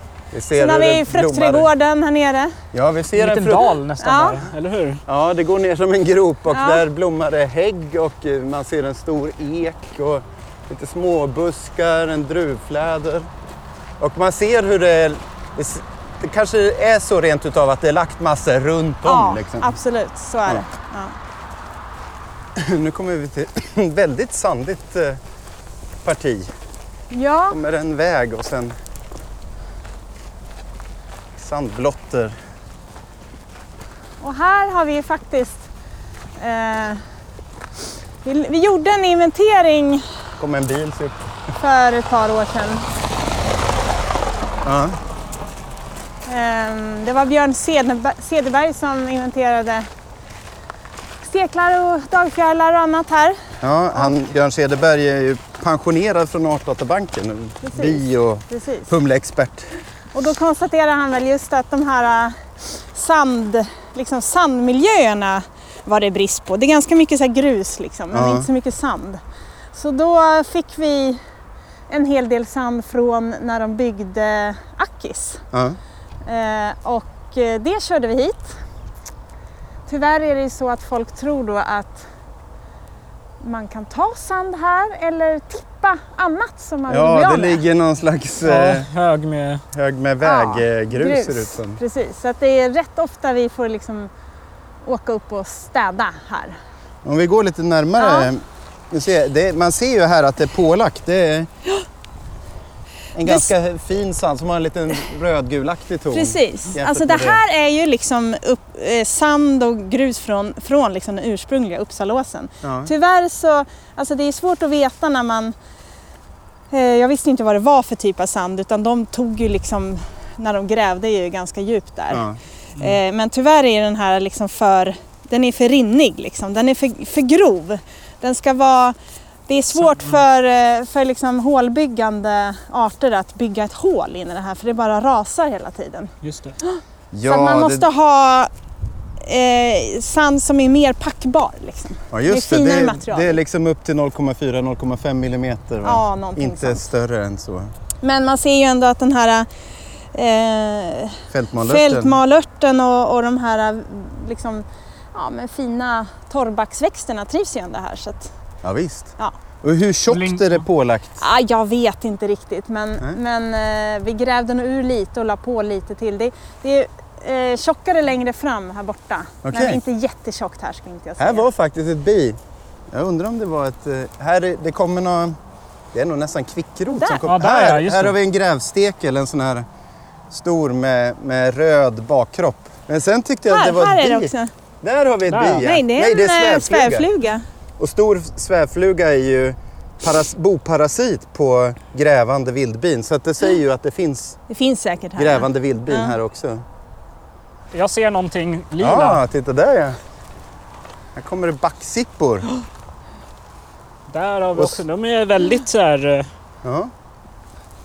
Vi Sen hur har vi det blommar. fruktträdgården här nere. Ja, vi Det är ser en en liten frukt. dal nästan Ja. där, eller hur? Ja, det går ner som en grop och Ja. där blommar det hägg och eh, man ser en stor ek och lite småbuskar, en druvfläder. Och man ser hur det... Det, s- det kanske är så rent utav att det är lagt massor runt om. liksom. absolut, så är Ja. det. Ja. Nu kommer vi till väldigt sandigt eh, parti. Ja, Kommer en väg och sen sandblotter. och här har vi ju faktiskt... Eh, vi, vi gjorde en inventering Kommer en bil. Typ. för ett par år sedan. Ja. Eh, det var Björn Cederberg- Cederberg som inventerade steklar och dagfjärilar och annat här. Ja, han, Björn Cederberg är ju pensionerad från Artdatabanken. Precis. Bi och Precis. humleexpert. Och då konstaterar han väl just att de här eh, sand, liksom sandmiljöerna var det brist på. Det är ganska mycket så här grus liksom, men Ja. inte så mycket sand. Så då fick vi en hel del sand från när de byggde Akis. Ja. Eh, och eh, det körde vi hit. Tyvärr är det ju så att folk tror då att man kan ta sand här eller tippa annat som man vill bli ja, det av med. ligger någon slags Ja, eh, hög med... hög med Ja, väggrus ser det ut som. Precis, så att det är rätt ofta vi får liksom åka upp och städa här. Om vi går lite närmare. Nu ser jag- det, man ser ju här att det är pålagt. Det är en ganska fin sand som har en liten rödgulaktig ton. Precis, Jämfört alltså det med det. här är ju liksom upp, eh, sand och grus från, från liksom den ursprungliga Uppsalåsen. Ja. Tyvärr så, alltså det är svårt att veta när man... Eh, jag visste inte vad det var för typ av sand utan de tog ju liksom, när de grävde ju ganska djupt där. Ja. Eh, men tyvärr är den här liksom för, den är för rinnig liksom. Den är för, för grov. Den ska vara, det är svårt för, eh, för liksom hålbyggande arter att bygga ett hål in i det här för det bara rasar hela tiden. Just det. Ja, Så att man det- måste ha eh, sand som är mer packbar liksom. ja, just det är det. Det, finare är, material. det är liksom upp till 0,4-0,5 millimeter. Va? Ja, någonting Inte sånt. större än så. Men man ser ju ändå att den här eh, Fältmalörten. fältmalörten och, och de här eh, liksom, ja, men fina torrbacksväxterna trivs ju ändå här. Så att, Ja, visst. Ja. Och hur tjockt Blink- är det pålagt? ah, jag vet inte riktigt men, Nej. men eh, vi grävde nog ur lite och la på lite till. Det, det är eh, tjockare längre fram här borta. Men Okej. inte jättetjockt här skulle inte jag säga. Här var faktiskt ett bi. Jag undrar om det var ett... eh, Här, är- det kommer någon... Det är nog nästan kvickrot Där. som kommer. Ja, där, ja, här, just här det. har vi en grävstek eller en sån här stor med, med röd bakkropp. Men sen tyckte jag att det var här, här ett är bi. det också. Där har vi ett Där, bi. ja. ja. Nej, det är en eh, svävfluga. Och stor svävfluga är ju paras, boparasit på grävande vildbin. Så att det säger ju att det finns Det finns säkert här. grävande vildbin Ja. här också. Jag ser någonting lila. Ja, titta där ja. Här kommer det backsippor. Där har vi Och också. De är väldigt så här... eh, Ja.